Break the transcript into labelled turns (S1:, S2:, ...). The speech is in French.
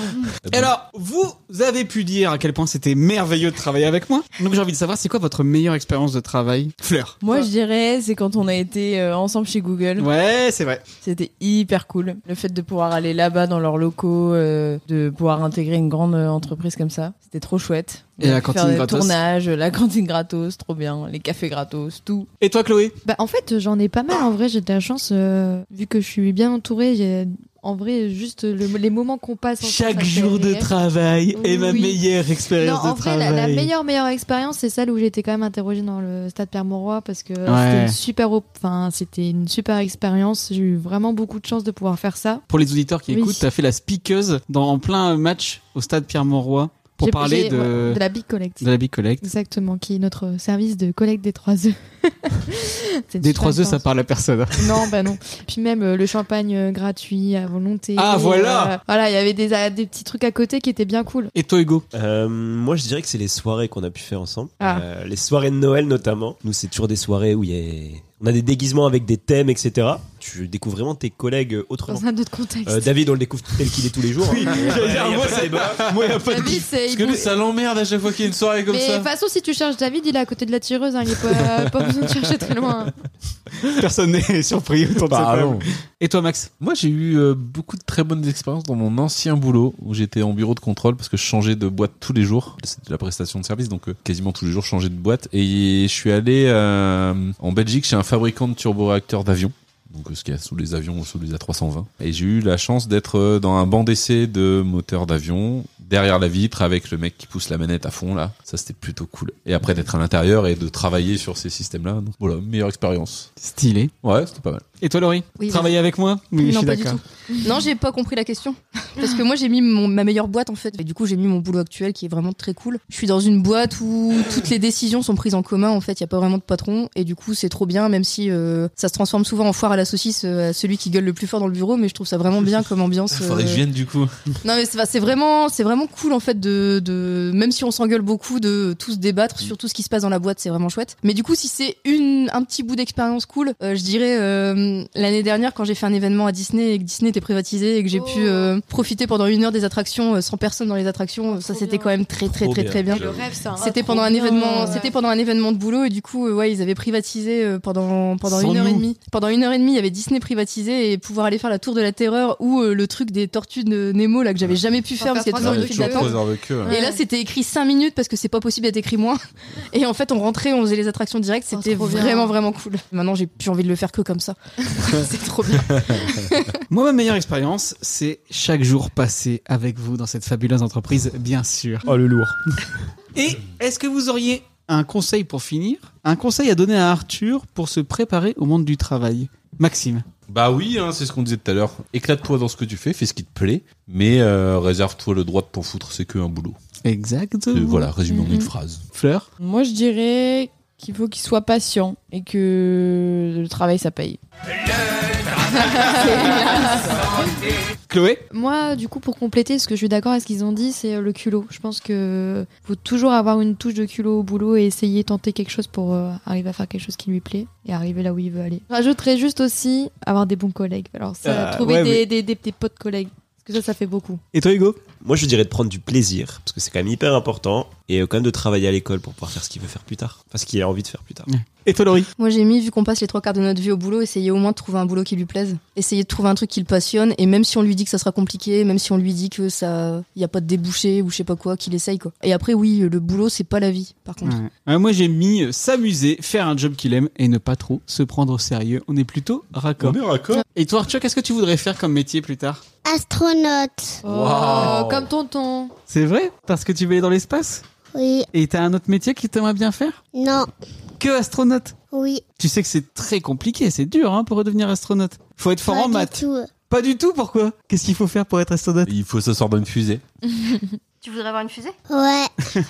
S1: Et alors, vous avez pu dire à quel point c'était merveilleux de travailler avec moi. Donc j'ai envie de savoir, c'est quoi votre meilleure expérience de travail Fleur.
S2: Moi, je dirais, c'est quand on a été euh, ensemble chez Google.
S1: Ouais, c'est vrai.
S2: C'était hyper cool. Le fait de pouvoir aller là-bas dans leurs locaux, euh, de pouvoir intégrer une grande euh, entreprise comme ça, c'était trop chouette.
S1: Et la cantine
S2: Faire des
S1: gratos.
S2: tournages, la cantine gratos, trop bien. Les cafés gratos, tout.
S1: Et toi, Chloé
S3: Bah, en fait, j'en ai pas mal. En vrai, j'ai de la chance, euh, vu que je suis bien entourée. j'ai- En vrai, juste le- les moments qu'on passe. ensemble, ça
S1: Chaque
S3: me fait
S1: jour de
S3: rire.
S1: travail est ma
S3: Oui.
S1: meilleure
S3: Non,
S1: expérience
S3: en
S1: de
S3: vrai,
S1: travail.
S3: la, la meilleure meilleure expérience, c'est celle où j'étais quand même interrogée dans le stade Pierre Mauroy parce que
S1: Ouais.
S3: c'était une super, op- enfin, c'était une super expérience. J'ai eu vraiment beaucoup de chance de pouvoir faire ça.
S1: Pour les auditeurs qui
S3: Oui.
S1: écoutent, t'as fait la speakeuse dans, en plein match au stade Pierre-Mauroy pour
S3: J'ai-
S1: parler
S3: j'ai-
S1: de,
S3: ouais, de la Big Collect.
S1: de la Big Collect.
S3: Exactement, qui est notre service de collecte des trois œufs. C'est une
S1: Des
S3: super
S1: trois œufs, ça
S3: expérience.
S1: parle à personne.
S3: Non, bah non. Puis même euh, le champagne euh, gratuit à volonté.
S1: Ah,
S3: Euh,
S1: voilà
S3: Voilà, il y avait des, euh, des petits trucs à côté qui étaient bien cool.
S1: Et toi, Hugo
S4: Euh, moi, je dirais que c'est les soirées qu'on a pu faire ensemble.
S3: Ah.
S4: Euh, les soirées de Noël, notamment. Nous, c'est toujours des soirées où il y a... on a des déguisements avec des thèmes, etc. Tu découvres vraiment tes collègues autrement.
S3: Dans un autre contexte.
S4: Euh, David, on le découvre tel qu'il est tous les jours. hein.
S1: j'allais
S4: Ouais,
S1: dire,
S4: y a
S1: moi,
S4: pas de débat.
S1: Moi, y a pas
S3: David, c'est-
S5: Parce
S3: il
S5: que lui,
S3: bouge-
S5: ça l'emmerde à chaque fois qu'il y a une soirée comme
S3: Mais de
S5: ça.
S3: toute façon, si tu cherches David, il est à côté de la tireuse. hein, il est pas, pas besoin de chercher très loin.
S1: Personne n'est surpris autour de cette
S5: Bah,
S1: table.
S5: non.
S1: Et toi, Max
S5: Moi, j'ai eu euh, beaucoup de très bonnes expériences dans mon ancien boulot où j'étais en bureau de contrôle parce que je changeais de boîte tous les jours. C'était de la prestation de service, donc euh, quasiment tous les jours, je changeais de boîte. Et je suis allé euh, en Belgique chez un fabricant de turboréacteurs d'avions. Donc, euh, ce qu'il y a sous les avions, sous les A320. Et j'ai eu la chance d'être euh, dans un banc d'essai de moteur d'avion, derrière la vitre, avec le mec qui pousse la manette à fond, là. Ça, c'était plutôt cool. Et après, d'être à l'intérieur et de travailler sur ces systèmes-là. Donc, voilà, meilleure expérience.
S1: Stylé.
S5: Ouais, c'était pas mal.
S1: Et toi, Laurie
S6: Oui,
S1: Travailler avec moi Oui, je
S6: non,
S1: suis
S6: pas du
S1: d'accord.
S6: tout. Non, j'ai pas compris la question. Parce que moi, j'ai mis mon- ma meilleure boîte, en fait. Et du coup, j'ai mis mon boulot actuel qui est vraiment très cool. Je suis dans une boîte où toutes les décisions sont prises en commun, en fait. Il n'y a pas vraiment de patron. Et du coup, c'est trop bien, même si euh, ça se transforme souvent en foire à la saucisse euh, à celui qui gueule le plus fort dans le bureau. Mais je trouve ça vraiment bien comme ambiance.
S5: Il faudrait que
S6: euh,
S5: je vienne du coup.
S6: Non mais c'est enfin, c'est vraiment c'est vraiment cool en fait de, de même si on s'engueule beaucoup de tous débattre sur tout ce qui se passe dans la boîte c'est vraiment chouette mais du coup si c'est une un petit bout d'expérience cool euh, je dirais euh, l'année dernière quand j'ai fait un événement à Disney et que Disney était privatisé et que j'ai
S3: Oh.
S6: pu euh, profiter pendant une heure des attractions euh, sans personne dans les attractions ça
S3: Trop
S6: c'était
S3: bien.
S6: quand même très très
S4: Trop
S6: très
S4: bien.
S6: très bien
S4: Le
S3: rêve, ça. hein,
S6: c'était pendant un
S3: bien, euh,
S6: événement,
S3: ouais.
S6: c'était pendant un événement de boulot et du coup, euh, ouais, ils avaient privatisé euh, pendant pendant
S1: Sans
S6: une heure et
S1: nous.
S6: demie. Pendant une heure et demie, il y avait Disney privatisé et pouvoir aller faire la tour de la terreur ou euh, le truc des tortues de Nemo là que j'avais jamais pu faire parce qu'il y a
S3: faire
S6: toujours
S3: trois heures
S6: une file
S3: de queue.
S6: d'attente.
S5: trois heures de queue, hein.
S6: Et là,
S3: Ouais.
S6: c'était écrit 5 minutes parce que c'est pas possible d'être écrit moins. Et en fait, on rentrait, on faisait les attractions directes.
S3: Oh,
S6: C'était
S3: trop bien.
S6: vraiment, vraiment cool. Maintenant, j'ai plus envie de le faire que comme ça. c'est trop bien.
S1: Moi, ma meilleure expérience, c'est chaque jour passé avec vous dans cette fabuleuse entreprise, bien sûr.
S4: Oh, le lourd.
S1: Et est-ce que vous auriez un conseil pour finir Un conseil à donner à Arthur pour se préparer au monde du travail Maxime.
S5: Bah oui, hein, c'est ce qu'on disait tout à l'heure. Éclate-toi dans ce que tu fais, fais ce qui te plaît, mais euh, réserve-toi le droit de t'en foutre, c'est que un boulot.
S1: Exact.
S5: Euh, voilà, résumé en
S2: Mhm.
S5: une phrase.
S1: Fleur.
S2: Moi, je dirais qu'il faut qu'il soit patient et que le travail, ça paye.
S1: Chloé.
S3: Moi, du coup, pour compléter, ce que je suis d'accord avec ce qu'ils ont dit, c'est euh, le culot. Je pense que faut toujours avoir une touche de culot au boulot et essayer tenter quelque chose pour euh, arriver à faire quelque chose qui lui plaît et arriver là où il veut aller. J'ajouterais juste aussi avoir des bons collègues. Alors, ça,
S1: Euh,
S3: trouver
S1: ouais,
S3: des,
S1: mais-
S3: des, des, des potes collègues. Parce que ça, ça fait beaucoup.
S1: Et toi, Hugo
S4: Moi, je dirais de prendre du plaisir, parce que c'est quand même hyper important. et euh, quand même de travailler à l'école pour pouvoir faire ce qu'il veut faire plus tard. Parce qu'il a envie de faire plus tard.
S1: Et toi, Laurie
S6: Moi, j'ai mis, vu qu'on passe les trois quarts de notre vie au boulot, essayer au moins de trouver un boulot qui lui plaise. Essayer de trouver un truc qui le passionne, et même si on lui dit que ça sera compliqué, même si on lui dit que ça, y a pas de débouché ou je sais pas quoi, qu'il essaye quoi. Et après, oui, euh, le boulot, c'est pas la vie, par contre.
S1: Ouais, Moi, j'ai mis euh, s'amuser, faire un job qu'il aime et ne pas trop se prendre au sérieux. On est plutôt raccord.
S5: On est raccord.
S1: Et toi, Arthur, qu'est-ce que tu voudrais faire comme métier plus tard
S7: Astronaute.
S3: Oh, Comme tonton.
S1: C'est vrai Parce que tu veux aller dans l'espace
S7: Oui.
S1: Et t'as un autre métier que t'aimerais bien faire
S7: Non.
S1: Que astronaute
S7: Oui.
S1: Tu sais que c'est très compliqué, c'est dur hein, pour redevenir astronaute. Faut être fort
S7: pas
S1: en
S7: Bah, du
S1: maths.
S7: tout.
S1: Pas du tout, pourquoi Qu'est-ce qu'il faut faire pour être astronaute
S5: Il faut s'asseoir dans une fusée.
S6: Tu voudrais avoir une fusée
S7: Ouais.